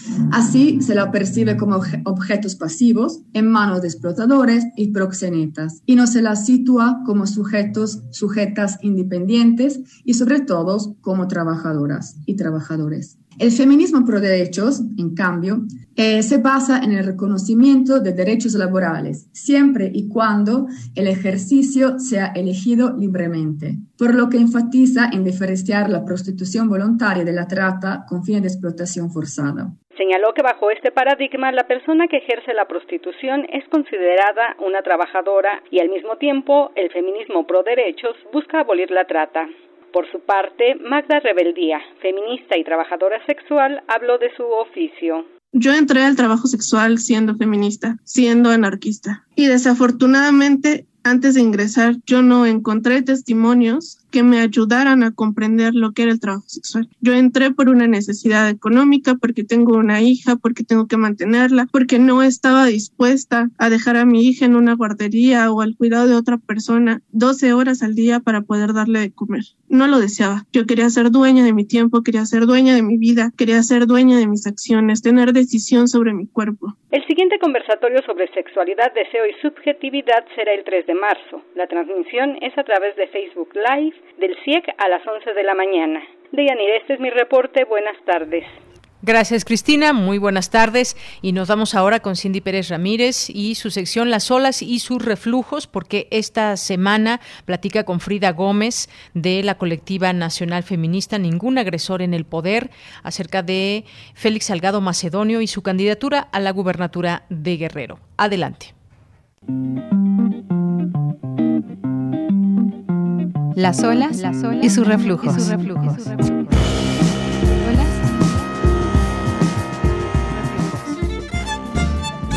Así se la percibe como objetos pasivos en manos de explotadores y proxenetas y no se la sitúa como sujetos, sujetas independientes y sobre todo como trabajadoras y trabajadores. El feminismo pro derechos, en cambio, eh, se basa en el reconocimiento de derechos laborales, siempre y cuando el ejercicio sea elegido libremente, por lo que enfatiza en diferenciar la prostitución voluntaria de la trata con fines de explotación forzada. Señaló que bajo este paradigma la persona que ejerce la prostitución es considerada una trabajadora y al mismo tiempo el feminismo pro derechos busca abolir la trata. Por su parte, Magda Rebeldía, feminista y trabajadora sexual, habló de su oficio. Yo entré al trabajo sexual siendo feminista, siendo anarquista. Y desafortunadamente, antes de ingresar, yo no encontré testimonios que me ayudaran a comprender lo que era el trabajo sexual. Yo entré por una necesidad económica, porque tengo una hija, porque tengo que mantenerla, porque no estaba dispuesta a dejar a mi hija en una guardería o al cuidado de otra persona 12 horas al día para poder darle de comer. No lo deseaba. Yo quería ser dueña de mi tiempo, quería ser dueña de mi vida, quería ser dueña de mis acciones, tener decisión sobre mi cuerpo. El siguiente conversatorio sobre sexualidad, deseo y subjetividad será el 3 de marzo. La transmisión es a través de Facebook Live del CIEC a las 11 de la mañana. Deyanir, este es mi reporte. Buenas tardes. Gracias, Cristina. Muy buenas tardes. Y nos vamos ahora con Cindy Pérez Ramírez y su sección Las olas y sus reflujos, porque esta semana platica con Frida Gómez de la colectiva nacional feminista Ningún agresor en el poder acerca de Félix Salgado Macedonio y su candidatura a la gubernatura de Guerrero. Adelante. Las olas, y sus reflujos.